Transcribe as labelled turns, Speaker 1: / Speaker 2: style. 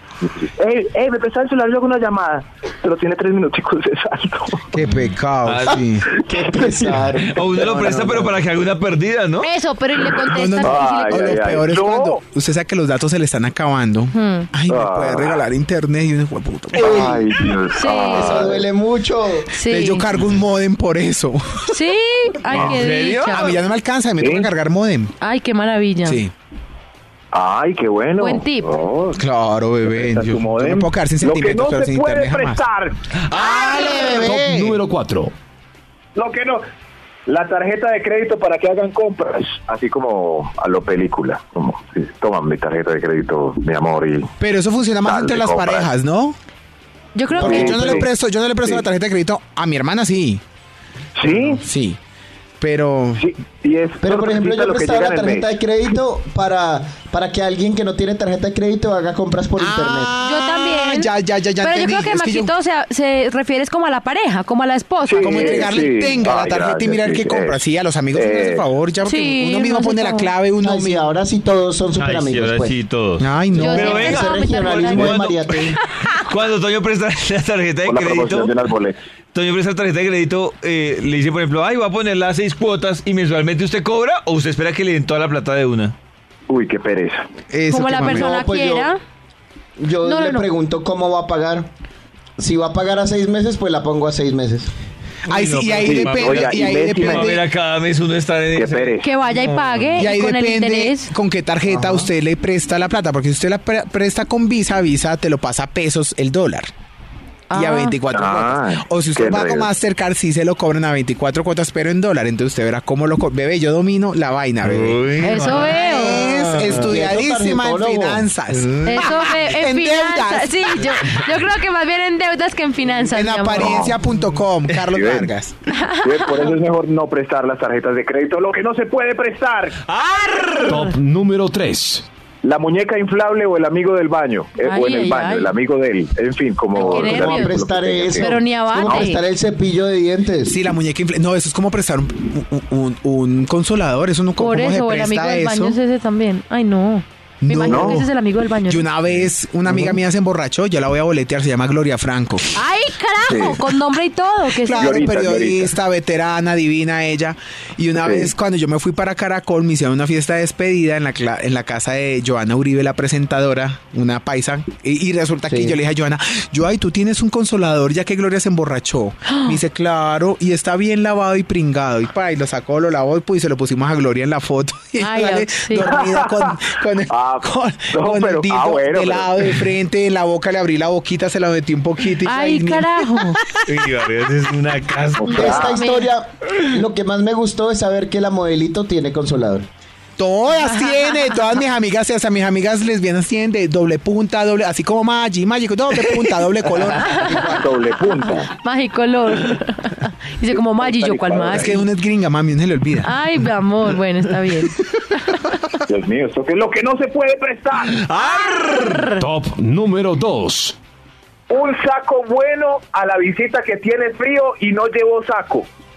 Speaker 1: Ey, ey, me prestaba el celular, luego una llamada. Pero tiene tres minuticos de saldo.
Speaker 2: Qué pecado,
Speaker 3: Ah,
Speaker 2: sí.
Speaker 4: Qué pesar.
Speaker 3: O uno lo presta, pero para que haga una pérdida, ¿no?
Speaker 5: Eso, pero y le
Speaker 2: No,
Speaker 5: contestas.
Speaker 2: no, no.
Speaker 5: y si le
Speaker 1: Ay,
Speaker 2: O
Speaker 1: ay,
Speaker 2: lo
Speaker 1: ay.
Speaker 2: peor es
Speaker 1: No.
Speaker 2: cuando usted sabe que los datos se le están acabando.
Speaker 5: Hmm.
Speaker 2: Ay, me
Speaker 1: Ah.
Speaker 2: puede regalar internet y uno "Jue puta".
Speaker 1: Ay, Dios.
Speaker 5: Sí.
Speaker 4: Eso duele mucho.
Speaker 5: Sí.
Speaker 2: Yo cargo un modem por eso.
Speaker 5: Sí. Ay, qué
Speaker 3: serio?
Speaker 5: dicha.
Speaker 2: A mí ya no me alcanza, me
Speaker 1: ¿Sí?
Speaker 2: toca cargar modem.
Speaker 5: Ay, qué maravilla.
Speaker 2: Ah, Sí.
Speaker 1: Ay, qué bueno.
Speaker 5: Buen tip.
Speaker 1: Oh,
Speaker 2: Claro, bebé.
Speaker 1: presta
Speaker 2: Yo,
Speaker 1: tu
Speaker 2: yo
Speaker 1: modem.
Speaker 2: no puedo quedar sin
Speaker 1: Lo que
Speaker 2: sentimientos,
Speaker 1: no
Speaker 2: pero
Speaker 1: se
Speaker 2: sin
Speaker 1: puede
Speaker 2: internet jamás.
Speaker 1: prestar.
Speaker 4: ¡Dale,
Speaker 6: Top
Speaker 4: bebé!
Speaker 6: número 4.
Speaker 1: Lo que no. La tarjeta de crédito para que hagan compras. Así como a lo película. Como, sí, toma mi tarjeta de crédito, mi amor. Y
Speaker 2: Pero eso funciona más
Speaker 1: Dale,
Speaker 2: entre las
Speaker 1: compra.
Speaker 2: parejas, ¿no?
Speaker 5: Yo creo
Speaker 2: Porque
Speaker 1: Sí,
Speaker 5: que.
Speaker 2: yo no le
Speaker 1: sí.
Speaker 2: presto, yo no le presto
Speaker 1: Sí.
Speaker 2: la tarjeta de crédito a mi hermana, sí.
Speaker 1: sí,
Speaker 2: Sí. Pero
Speaker 1: sí. Y es
Speaker 4: Pero por ejemplo, yo
Speaker 1: lo que
Speaker 4: prestaba
Speaker 1: llega
Speaker 4: la
Speaker 1: en el mes.
Speaker 4: tarjeta de crédito para, para que alguien que no tiene tarjeta de crédito haga compras
Speaker 2: Ah,
Speaker 4: por internet.
Speaker 5: Yo también.
Speaker 2: Ya, ya, ya, ya.
Speaker 5: Pero
Speaker 2: entendí.
Speaker 5: yo creo que
Speaker 2: Es yo-
Speaker 5: Maxito se, se refiere es como a la pareja, como a la esposa.
Speaker 1: Sí.
Speaker 2: como entregarle
Speaker 1: sí.
Speaker 2: tenga la
Speaker 1: Ay,
Speaker 2: tarjeta y
Speaker 1: gracias,
Speaker 2: mirar
Speaker 1: sí,
Speaker 2: qué
Speaker 1: sí,
Speaker 2: compra.
Speaker 1: eh.
Speaker 2: Sí, a los amigos uno hace
Speaker 1: Eh.
Speaker 2: favor, ya porque
Speaker 5: Sí,
Speaker 2: uno
Speaker 5: uno
Speaker 2: mismo
Speaker 5: hace
Speaker 2: pone la
Speaker 5: favor.
Speaker 2: clave, uno
Speaker 4: Ay, sí,
Speaker 2: mismo.
Speaker 4: ahora sí todos son
Speaker 3: Ay,
Speaker 4: súper
Speaker 3: sí,
Speaker 4: amigos,
Speaker 3: ahora
Speaker 4: pues.
Speaker 3: sí, todos.
Speaker 2: Ay,
Speaker 5: Yo
Speaker 2: no.
Speaker 3: Pero
Speaker 5: siempre
Speaker 3: venga,
Speaker 4: Ese
Speaker 5: estaba metida en la
Speaker 4: regionalismo de
Speaker 5: bolsa.
Speaker 3: Bueno.
Speaker 4: María T.
Speaker 3: Cuando Toño presta la tarjeta de
Speaker 1: Con la promoción
Speaker 3: crédito,
Speaker 1: de unas boletas.
Speaker 3: Toño presta la tarjeta de crédito, eh, le dice, por ejemplo, ay, voy a poner las seis cuotas y mensualmente usted cobra o usted espera que le den toda la plata de una.
Speaker 1: Uy, qué pereza.
Speaker 2: Eso
Speaker 5: como
Speaker 2: que
Speaker 5: la
Speaker 2: mami.
Speaker 5: persona
Speaker 4: No, pues yo-
Speaker 5: quiera.
Speaker 4: Yo
Speaker 5: No, no,
Speaker 4: le
Speaker 5: no.
Speaker 4: pregunto cómo va a pagar. Si va a pagar a seis meses, pues la pongo a seis meses.
Speaker 2: Ay, sí,
Speaker 3: No,
Speaker 2: y
Speaker 3: pero
Speaker 2: ahí
Speaker 3: sí,
Speaker 2: depende,
Speaker 1: oiga,
Speaker 2: y ahí
Speaker 1: y Messi,
Speaker 3: Va a ver
Speaker 2: depende,
Speaker 3: a cada mes uno estar en
Speaker 1: Qué
Speaker 3: ese-
Speaker 1: pereza.
Speaker 5: Que vaya y pague
Speaker 2: y ahí
Speaker 5: y Eh, con el
Speaker 2: depende
Speaker 5: interés.
Speaker 2: con qué tarjeta usted le presta la plata, porque si usted la pre- presta con Visa, Visa te lo pasa a pesos el dólar. Y a
Speaker 5: Ah.
Speaker 2: 24
Speaker 1: Ah,
Speaker 2: cuotas. O si usted
Speaker 1: qué
Speaker 2: va con
Speaker 1: enredo.
Speaker 2: Mastercard, sí se lo cobran a 24 cuotas, pero en dólar. Entonces usted verá cómo lo... co- Bebé, yo domino la vaina, bebé.
Speaker 3: Uy,
Speaker 5: Eso veo.
Speaker 1: Ah,
Speaker 2: Es estudiadísima en
Speaker 4: Tarjetólogo.
Speaker 2: finanzas.
Speaker 5: Eso veo. En,
Speaker 2: Mm. En deudas.
Speaker 5: finanzas. Sí, yo, yo creo que más bien en deudas que en finanzas.
Speaker 2: En
Speaker 5: mi amor.
Speaker 2: apariencia.com, Carlos
Speaker 1: Sí, ven.
Speaker 2: Vargas.
Speaker 1: Sí, Por eso es mejor no prestar las tarjetas de crédito. Lo que no se puede prestar.
Speaker 6: Top número 3.
Speaker 1: La muñeca inflable o el amigo del baño. eh,
Speaker 5: Ay,
Speaker 1: o en el
Speaker 5: ay,
Speaker 1: baño,
Speaker 5: ay.
Speaker 1: el amigo de él. En fin, como...
Speaker 5: Ay, qué
Speaker 1: el
Speaker 5: nervios.
Speaker 1: artículo que
Speaker 4: Prestar
Speaker 1: tenga,
Speaker 4: eso.
Speaker 1: sí.
Speaker 5: Pero ni
Speaker 4: Es como
Speaker 5: abate.
Speaker 4: prestar el cepillo de dientes.
Speaker 2: Sí, la muñeca infla- No, eso es como prestar un, un- un- un consolador. Eso no como
Speaker 5: Por eso,
Speaker 2: se
Speaker 5: el amigo
Speaker 2: presta
Speaker 5: del baño
Speaker 2: eso.
Speaker 5: es ese también. Ay, no. Me
Speaker 2: No.
Speaker 5: imagino que ese es el amigo del baño.
Speaker 2: Y una vez una amiga mía se emborrachó, yo la voy a boletear, se llama Gloria Franco.
Speaker 5: Ay, carajo,
Speaker 1: Sí.
Speaker 5: con nombre y todo. Que es
Speaker 2: Claro,
Speaker 1: Glorita,
Speaker 2: periodista, veterana, divina ella. Y una
Speaker 1: Sí.
Speaker 2: vez cuando yo me fui para Caracol, me hicieron una fiesta de despedida en la, cla- en la casa de Joana Uribe, la presentadora, una paisa. Y, y resulta que
Speaker 4: Sí.
Speaker 2: yo le dije a Joana, yo, ay, tú tienes un consolador ya que Gloria se emborrachó.
Speaker 5: Ah.
Speaker 2: Me dice, claro, y está bien lavado y pringado. Y pa, y lo sacó, lo lavó y, pues, y se lo pusimos a Gloria en la foto. Y ella
Speaker 5: Ay, ah,
Speaker 2: sale
Speaker 5: sí.
Speaker 2: dormida con, con el,
Speaker 1: Ah,
Speaker 2: con-
Speaker 1: no,
Speaker 2: con el
Speaker 1: pero- ah,
Speaker 2: dildo
Speaker 1: bueno,
Speaker 2: de
Speaker 1: pero-
Speaker 2: lado, de frente, en la boca, le abrí la boquita, se la metí un poquito. y
Speaker 5: Ay,
Speaker 2: mira,
Speaker 5: carajo.
Speaker 3: Uy, Barrios es una casa.
Speaker 5: Ah.
Speaker 4: De esta historia, lo que más me gustó es saber que la modelito tiene consolador.
Speaker 2: Todas tiene, todas mis amigas, y hasta mis amigas lesbianas tienen de doble punta, doble, así como Maggi, Magic, doble punta, doble color.
Speaker 1: Doble punta.
Speaker 5: Magicolor. Dice como Maggi, yo cual
Speaker 2: es
Speaker 5: más.
Speaker 2: que una es gringa, mami, una se le olvida.
Speaker 5: Ay, mi amor, bueno, está bien.
Speaker 1: Dios mío, esto que es lo que no se puede prestar.
Speaker 6: Top número 2.
Speaker 1: Un saco bueno a la visita que tiene frío y no llevó saco.